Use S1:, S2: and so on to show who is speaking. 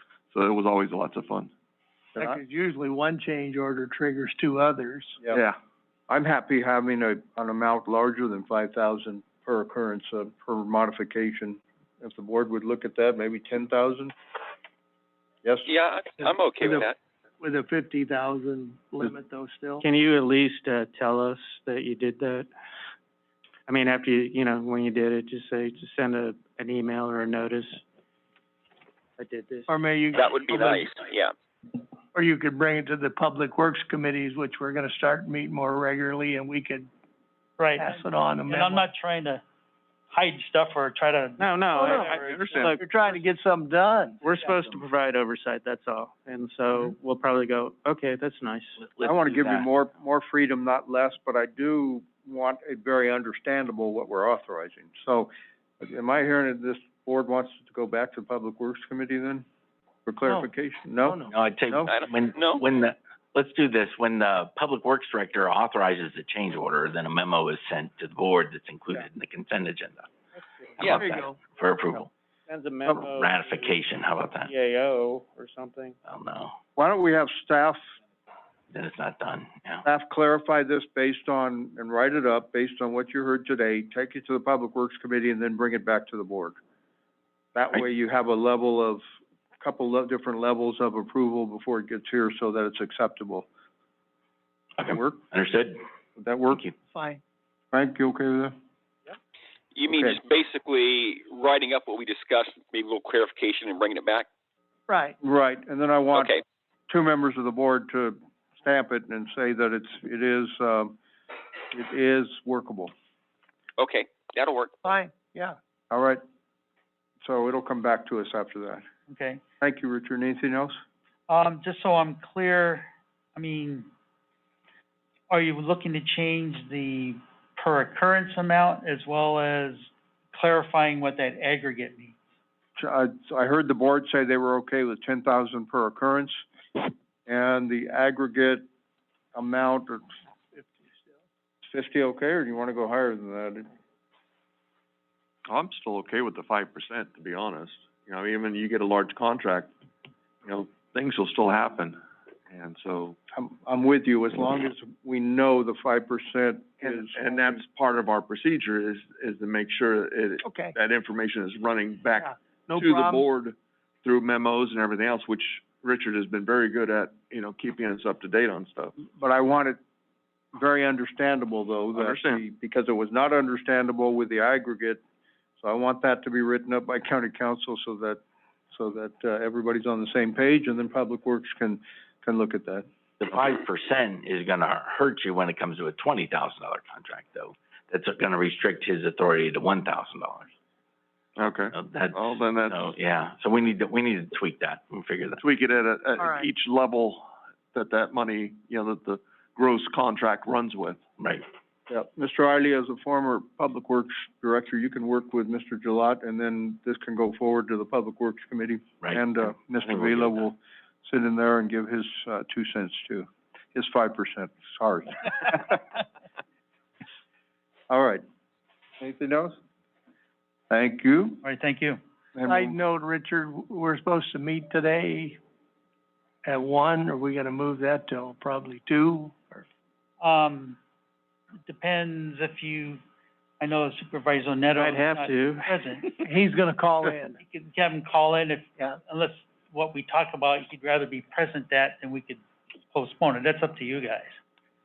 S1: So it was always lots of fun.
S2: Uh-huh.
S3: Because usually one change order triggers two others.
S1: Yeah.
S2: I'm happy having a, an amount larger than five thousand per occurrence, uh, per modification. If the board would look at that, maybe ten thousand? Yes?
S4: Yeah, I- I'm okay with that.
S3: With a fifty thousand limit though still?
S5: Can you at least, uh, tell us that you did that? I mean, after you, you know, when you did it, just say, just send a, an email or a notice. Uh, I did this.
S3: Or may you.
S4: That would be nice, yeah.
S3: Or you could bring it to the public works committees, which we're gonna start meeting more regularly and we could
S6: Right,
S3: pass it on a
S6: and I'm
S3: memo.
S6: not trying to hide stuff or try to,
S5: No,
S7: Oh,
S5: no, I,
S3: No, no,
S5: I
S1: I understand.
S5: look,
S3: You're trying to get something done.
S5: we're supposed to provide oversight, that's all. And so we'll probably go, okay, that's nice.
S2: I wanna give you more, more freedom, not less, but I do want it very understandable what we're authorizing. So, am I hearing that this board wants to go back to the Public Works Committee then, for clarification? No?
S3: No,
S7: No, I take,
S2: No?
S4: I don't-
S7: when,
S4: no.
S7: when the, let's do this, when the Public Works Director authorizes the change order, then a memo is sent to the board that's included in the consent agenda. How
S4: Yeah.
S7: about that? For approval,
S5: Sends a
S7: Or ratification, how about that?
S5: EAO or something.
S7: I don't know,
S2: Why don't we have staff
S7: then it's not done, yeah.
S2: staff clarify this based on, and write it up based on what you heard today, take it to the Public Works Committee, and then bring it back to the board. That way you have a level of, couple of different levels of approval before it gets here so that it's acceptable.
S7: Okay,
S2: Work,
S7: understood,
S2: would that work?
S7: thank you.
S3: fine.
S2: Frank, you okay with that?
S4: You mean
S2: Okay.
S4: just basically writing up what we discussed, maybe a little clarification and bringing it back?
S3: Right.
S2: Right, and then I want
S4: Okay,
S2: two members of the board to stamp it and say that it's, it is, um, it is workable.
S4: okay, that'll work.
S3: Fine, yeah.
S2: All right? So it'll come back to us after that.
S6: okay.
S2: Thank you, Richard. Anything else?
S6: Um, just so I'm clear, I mean, are you looking to change the per occurrence amount as well as clarifying what that aggregate means?
S2: I, I heard the board say they were okay with ten thousand per occurrence, and the aggregate amount of fifty okay, or do you wanna go higher than that?
S1: I'm still okay with the five percent, to be honest. You know, even you get a large contract, you know, things will still happen. And so,
S2: I'm, I'm with you, as long as we know the five percent is.
S1: and, and that's part of our procedure is, is to make sure it,
S3: Okay,
S1: that information is running back
S3: Yeah, no
S1: to the
S3: problem.
S1: board through memos and everything else, which Richard has been very good at, you know, keeping us up to date on stuff.
S2: But I want it very understandable, though, that
S1: Understand.
S2: the- because it was not understandable with the aggregate, so I want that to be written up by county council so that, so that, uh, everybody's on the same page, and then Public Works can, can look at that.
S7: The five percent is gonna hurt you when it comes to a twenty thousand dollar contract, though. That's gonna restrict his authority to one thousand dollars.
S1: Okay.
S7: That's,
S1: Well, then that's,
S7: so, yeah, so we need to, we need to tweak that and figure that.
S1: tweak it at a,
S3: All
S1: at
S3: right.
S1: each level that that money, you know, that the gross contract runs with.
S7: Right.
S2: Yeah, Mr. Riley, as a former Public Works Director, you can work with Mr. Gilat, and then this can go forward to the Public Works Committee.
S7: Right.
S2: And, uh,
S7: think
S2: Mr.
S7: we'll get
S2: Vila
S7: that.
S2: will sit in there and give his, uh, two cents too, his five percent, sorry. All right. Anything else? Thank you.
S6: All right, thank you.
S2: And
S3: side
S2: we'll-
S3: note, Richard, we're supposed to meet today at one, are we gonna move that till probably two?
S6: Um, depends if you, I know Supervisor Neto
S5: I'd
S6: is
S5: have
S6: not
S5: to.
S6: present.
S3: He's gonna call in,
S6: You can have him call in if,
S3: yeah.
S6: unless what we talk about, he'd rather be present that than we could postpone it. That's up to you guys.